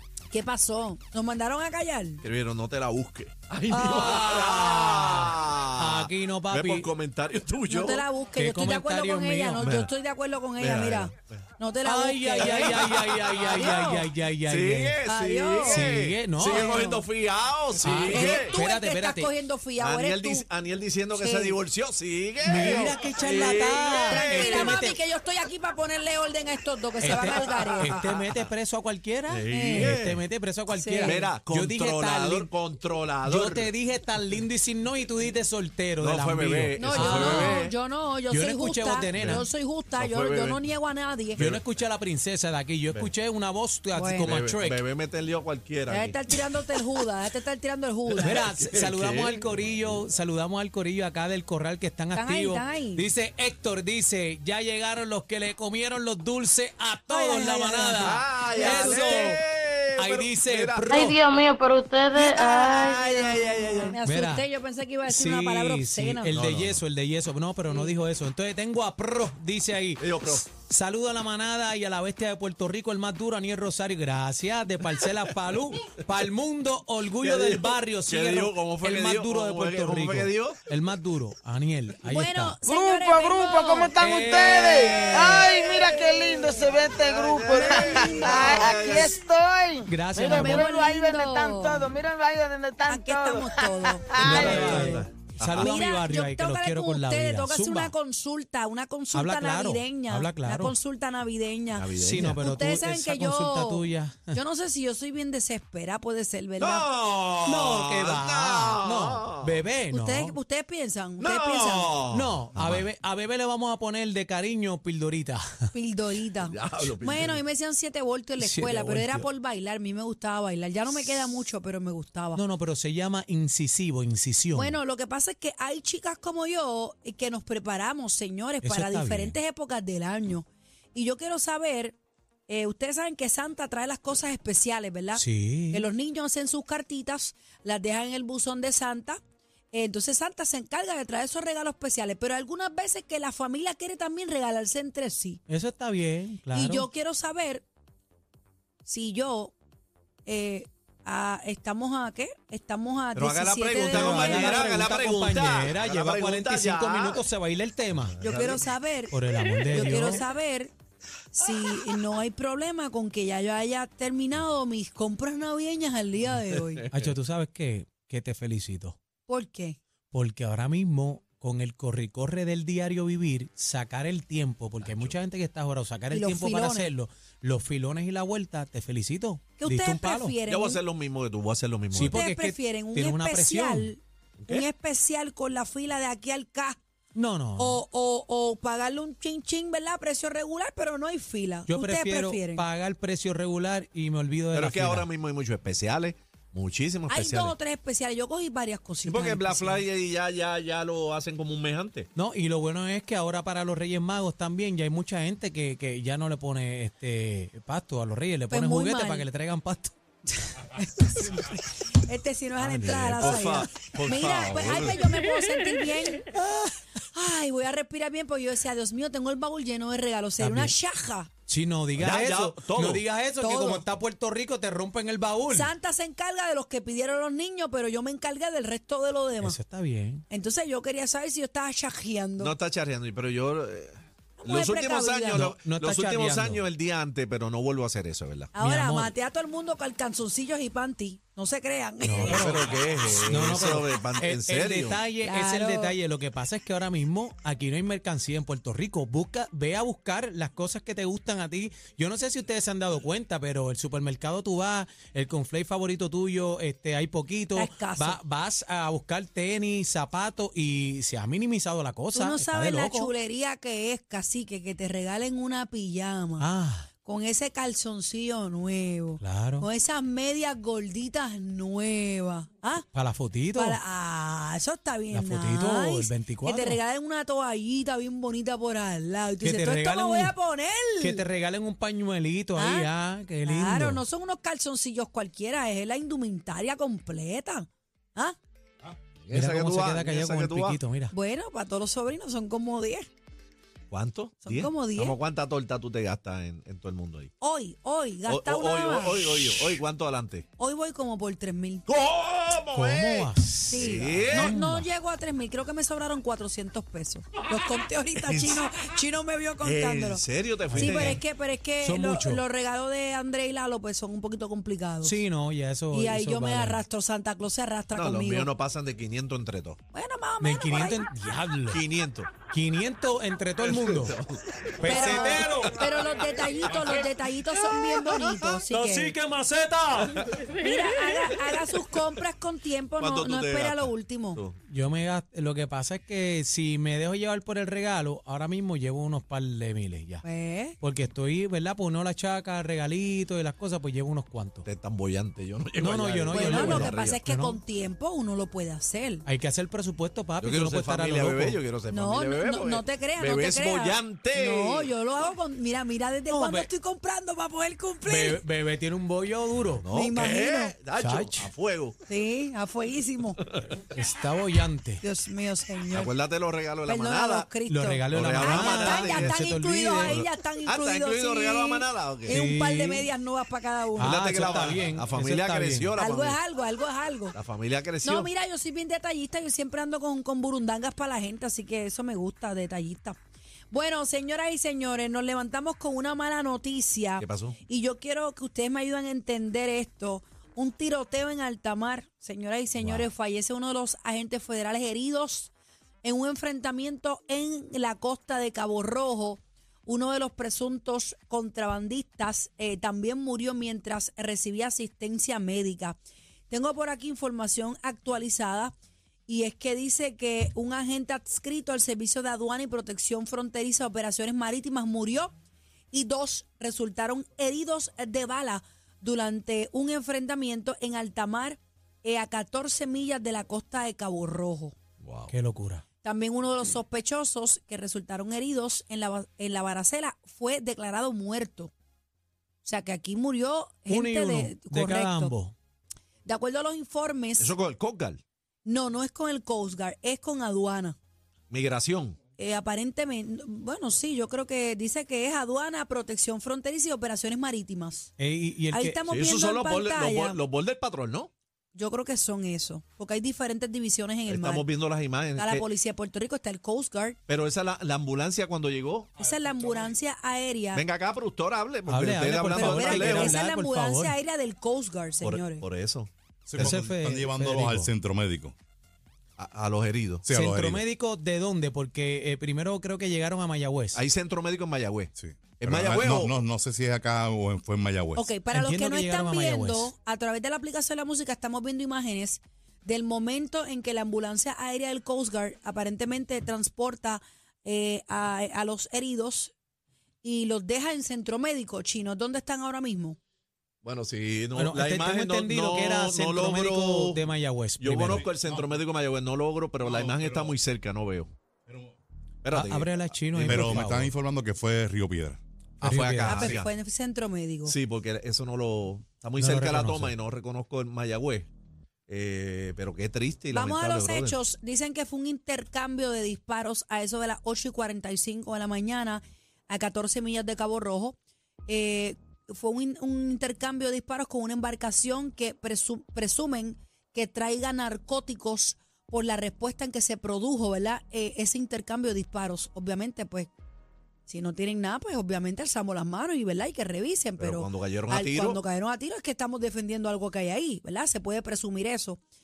¿Qué pasó? ¿Nos mandaron a callar? Escribieron, no te la busques. Ah. Ah. Ah. Aquí no, Ve papi. por comentarios tuyos. No te la busques, yo qué estoy de acuerdo con comentario ella. mío. no, yo Mira. estoy de acuerdo con ella, Mira, mira. No te la Ay, busques. ay, ay, ay, ay, ay, ay, ay, ay, ay, ay. Sigue, sigue. Adiós. Sigue, no. Ah, Sigue cogiendo fiado, sigue. Eres tú el Espérate, que estás espérate. cogiendo fiado, eres Aniel, tú. dic- Aniel diciendo que Sí. se divorció, sigue. Mira qué charlatán. Sigue. Tranquila, Este mami, mete- que yo estoy aquí para ponerle orden a estos dos que se van al Este, garete. este mete preso a cualquiera. Sí. Este mete preso a cualquiera. Sí. Mira, yo dije tan controlador, lindo. controlador. Yo te dije tan lindo y sin no y tú dijiste soltero. No, del fue amigo. bebé. No, Eso yo fue no, bebé. yo no, yo, Yo no soy escuché voz justa. de nena. Yo soy justa, Eso yo, fue yo bebé. no niego a nadie. Yo no escuché a la princesa de aquí. Yo escuché una voz así Bueno. como a Bebé, Shrek. bebé mete el lío a cualquiera. Deja de aquí. estar tirándote el Judas, deja de estar tirando el Judas. Pues Mira, saludamos ¿Qué? al corillo, saludamos al corillo acá del corral que están, Están ahí, activos. están ahí. Dice Héctor, dice, ya llegaron los que le comieron los dulces a todos ay, la ay, manada. ay, ay. Eso. Ay, ahí pero dice, mira. pro. Ay, Dios mío, pero ustedes. ay. Me asusté, Mira. yo pensé que iba a decir una palabra sí, obscena. el No, de no, yeso, el de yeso. No, pero no dijo eso. Entonces tengo a Pro, dice ahí. Digo, pero, Saludo a la manada y a la bestia de Puerto Rico, el más duro, Aniel Rosario. Gracias, de Parcelas Palú. Pal mundo, orgullo ¿Qué del dijo? barrio. ¿Qué Sigue dijo? Ro- ¿Cómo fue el que más dijo? duro de ¿Cómo fue que- Puerto cómo Rico. fue que dijo? El más duro, Aniel. Ahí Bueno, está. señores, Grupo, vengo- grupo, ¿cómo están Eh. ustedes? Ay, mira qué lindo se ve este grupo. Ay, aquí estoy. Gracias, Miren, mi amor. mírenlo ahí donde Lindo. están todos. Mírenlo ahí donde están Aquí todos. estamos todos. Ay, Saludo a mi Mira, barrio yo ahí, que tengo los que quiero hablar con con la ustedes, vida. tengo que hacer Zumba. una consulta, una consulta Habla claro, navideña. habla claro. Una consulta navideña. Sí, no, pero tú, Ustedes saben esa que yo. consulta tuya. Yo no sé si yo soy bien desesperada, puede ser, ¿verdad? No, No, que va. No, bebé, no. Ustedes, ustedes piensan, ustedes piensan, No, No, a bebé, a bebé le vamos a poner de cariño pildorita. pildorita. Bueno, a mí me decían 7 voltios en la Siete escuela, pero era voltios. por bailar, a mí me gustaba bailar. Ya no me queda mucho, pero me gustaba. No, no, pero se llama incisivo, incisión. Bueno, lo que pasa es que hay chicas como yo eh, que nos preparamos, señores, Eso para está diferentes épocas del año. Y yo quiero saber, eh, ustedes saben que Santa trae las cosas especiales, ¿verdad? Sí. Que los niños hacen sus cartitas, las dejan en el buzón de Santa. Eh, Entonces Santa se encarga de traer esos regalos especiales, pero algunas veces que la familia quiere también regalarse entre sí. Eso está bien, claro. Y yo quiero saber si yo eh, a- estamos a qué? Estamos a Pero haga la 17 de pregunta, Pero haga noviembre. compañera, haga la pregunta. compañera, Haga la Lleva pregunta 45 ya. minutos, se baila el tema. Yo quiero saber, Por el amor de yo Dios. quiero saber si no hay problema con que ya yo haya terminado mis compras navideñas al día de hoy. Hacho, tú sabes qué? que te felicito. ¿Por qué? Porque ahora mismo, con el corricorre del diario vivir, sacar el tiempo, porque hay mucha gente que está ahora, sacar Y el los tiempo para filones. hacerlo, los filones y la vuelta, te felicito. ¿Qué Diste ustedes un palo. prefieren? Yo voy a hacer lo mismo que tú, voy a hacer lo mismo. Sí, que tú. porque ¿Ustedes es que prefieren un tiene una especial, presión. un especial con la fila de aquí al K No, no. o, o, o pagarle un chin chin, ¿verdad? A Precio regular, pero no hay fila. yo ¿Ustedes prefiero prefieren? pagar precio regular y me olvido de Pero la es que fila. ahora mismo hay muchos especiales, muchísimos Hay dos especiales. o tres especiales. Yo cogí varias Sí, cositas. porque Black especiales. Friday ya, ya, ya lo hacen como un mes antes. No, y lo bueno es que ahora para los Reyes Magos también ya hay mucha gente que, que ya no le pone este pasto a los Reyes, le Pues ponen muy juguete mal. para que le traigan pasto. Este si no es a la Ay, entrada de la por salida. fa- por Mira, pues, ay, favor. pues yo me puedo sentir bien. Ay, voy a respirar bien, porque yo decía, Dios mío, tengo el baúl lleno de regalos. Sería una También. chaja. Sí, no digas Ya, ya, eso. todo. no digas eso, que Todo. como está Puerto Rico te rompen el baúl. Santa se encarga de los que pidieron los niños, pero yo me encargué del resto de lo demás. Eso está bien. Entonces yo quería saber si yo estaba chajeando. No está charreando, pero yo... eh, Mujer los últimos precavida. años, No, lo- no está los últimos charreando. años el día antes, pero no vuelvo a hacer eso, ¿verdad? Mi Ahora amor. maté a todo el mundo con calzoncillos y panty. No se crean. ¿Pero qué es No, no, eso? pero eh, de pan- el, ¿En el serio? detalle es el Claro. detalle. Lo que pasa es que ahora mismo aquí no hay mercancía en Puerto Rico. Busca, ve a buscar las cosas que te gustan a ti. Yo no sé si ustedes se han dado cuenta, pero el supermercado tú vas, el conflay favorito tuyo, este, hay poquito. Está escaso. Va- vas a buscar tenis, zapatos y se ha minimizado la Tú cosa. no Está de sabes la loco. chulería que es, cacique, que te regalen una pijama. Ah, con ese calzoncillo nuevo, Claro. con esas medias gorditas nuevas, ¿ah? para la fotito. Para- ah, eso está bien. La fotito, el nice. 24. Que te regalen una toallita bien bonita por al lado. Y tú Que dices, te "Todo esto me regalen voy un- a poner. Que te regalen un pañuelito ahí, ah, qué lindo. Claro, no son unos calzoncillos cualquiera, es la indumentaria completa. ¿Ah? Mira Esa que cómo tú se vas, queda callado esa con que el tú vas. piquito, mira. Bueno, para todos los sobrinos son como 10. ¿Cuánto? Son como diez. ¿Cómo cuánta torta tú te gastas en, en todo el mundo ahí? Hoy, hoy, Hoy, gasta una hoy, más. hoy, hoy, hoy, ¿cuánto adelante? Hoy voy como por 3 mil. ¿Cómo? ¿Cómo eh? vas? Sí. Sí. No, no llego a 3 mil, creo que me sobraron 400 pesos. Los conté ahorita, Chino, Chino me vio contándolo. ¿En serio te fuiste? Sí, pero es que, pero es que Son lo- muchos. los regalos de André y Lalo pues son un poquito complicados. Sí, no, ya eso. Y ahí eso yo me vale. arrastro, Santa Claus se arrastra No, los conmigo. míos no pasan de 500 entre todos. Bueno, más o Del menos. por ahí. 500 en diablo. 500. 500 entre todo el mundo. pero, ¡Pesetero! pues, pero los detallitos, los detallitos son bien bonitos. Así que, maceta! mira, haga, haga sus compras con tiempo, ¿Cuánto no, tú no te espera gastas? lo último. Tú. Yo me gast- Lo que pasa es que si me dejo llevar por el regalo, ahora mismo llevo unos par de miles ya. Pues, Porque estoy, ¿verdad? Pues no la chaca, regalito y las cosas, pues llevo unos cuantos. Usted es tan bollante, yo no llego No, no, allá, yo no, eh. bueno, le lo vuelvo que arriba, pasa es que ¿no? con tiempo uno lo puede hacer. Hay que hacer supuesto, papi. Yo tú quiero no ser puedes estar a lo familia loco. bebé, yo quiero ser No, familia no, bebé. no, porque no te creas, pues. bebé no te es creas. bollante. No, yo lo hago con. Mira, mira desde No, cuándo be- estoy comprando para poder cumplir. Bebé, bebé tiene un bollo duro. No, Me ¿qué? imagino. Tacho, Chacho. a fuego. Sí, a fueguísimo. Está bollante. Dios mío, señor. Acuérdate los regalos de la Perdónanos, manada. Cristo. Los regalos de la Los Ah, regalos mamá. de la ya están, manada, ya que están se te incluidos olvide. ahí, ya están Ah, incluidos. ¿están incluidos sí. regalos de manada o qué? Y un par de Sí. medias nuevas para cada uno. Ah, Acuérdate que eso la, está bien, la eso familia está bien. creció. La algo es familia, algo, algo es algo. la familia creció. No, mira, yo soy bien detallista, yo siempre ando con, con burundangas para la gente, así que eso me gusta, detallista. Bueno, señoras y señores, nos levantamos con una mala noticia. ¿Qué pasó? Y yo quiero que ustedes me ayuden a entender esto. Un tiroteo en Altamar, señoras y señores, fallece uno de los agentes federales heridos en un enfrentamiento en la costa de Cabo Rojo. Uno de los presuntos contrabandistas eh, también murió mientras recibía asistencia médica. Tengo por aquí información actualizada y es que dice que un agente adscrito al Servicio de Aduana y Protección Fronteriza de Operaciones Marítimas murió y dos resultaron heridos de bala durante un enfrentamiento en altamar a 14 millas de la costa de Cabo Rojo. Wow. Qué locura. También uno de los sospechosos que resultaron heridos en la, ba- en la baracela fue declarado muerto. O sea que aquí murió gente Uno y uno. de, De, correcto. cada ambos. De acuerdo a los informes, Eso con el Cocal. no, no es con el Coast Guard, es con aduana. Migración. Eh, aparentemente, bueno, sí, yo creo que dice que es aduana, protección fronteriza y operaciones marítimas. Eh, y, y el Ahí que- estamos Sí, viendo esos son en los bordes los pantalla. bol- los bordes del patrón, ¿no? Yo creo que son eso, porque hay diferentes divisiones en el mar. Estamos eh, viendo las imágenes. Está la que- policía de Puerto Rico, está el Coast Guard, pero esa la, la ambulancia cuando llegó. esa es la ambulancia aérea. Venga acá, productor, hable. Porque Hable, usted hable, por hablando pero favor, ahora espérate, que lejos. quiero esa es la hablar, por favor. ambulancia aérea del Coast Guard, por, señores. por eso. Ese Están- fue están llevándolos al Federico. centro médico. A, a los heridos. Sí, a los ¿Centro heridos. médico de dónde? Porque eh, primero creo que llegaron a Mayagüez. Hay centro médico en Mayagüez. Sí. ¿En Pero Mayagüez No, o- no, no sé si es acá o en- fue en Mayagüez. Ok, para los que Entiendo no que están llegaron a Mayagüez. viendo, a través de la aplicación de la música estamos viendo imágenes del momento en que la ambulancia aérea del Coast Guard aparentemente transporta eh, a, a los heridos y los deja en centro médico chino. ¿Dónde están ahora mismo? Bueno, sí, no, bueno, la te- tengo imagen no, entendido no- que era no centro logro- médico de Mayagüez. Yo primero. conozco el centro médico de Mayagüez, no logro, pero la No, imagen pero- está muy cerca, no veo. Espérate. Ah, ábrela, chino, ahí, por Pero me favor. están informando que fue Río Piedra. Ah, fue acá. Ah, sí, pero ah. fue en el centro médico. Sí, porque eso no lo. Está muy No lo cerca la reconoce. toma y no reconozco en Mayagüez. Eh, pero qué triste y Vamos a lamentable, los brother. hechos. Dicen que fue un intercambio de disparos a eso de las 8 y 45 de la mañana, a 14 millas de Cabo Rojo. Eh, fue un, in- un intercambio de disparos con una embarcación que presu- presumen que traiga narcóticos por la respuesta en que se produjo, ¿verdad? Eh, ese intercambio de disparos. Obviamente, pues, si no tienen nada, pues obviamente alzamos las manos y, ¿verdad? Y que revisen, Pero, pero cuando cayeron a al- tiro. Cuando cayeron a tiro es que estamos defendiendo algo que hay ahí, ¿verdad? Se puede presumir eso.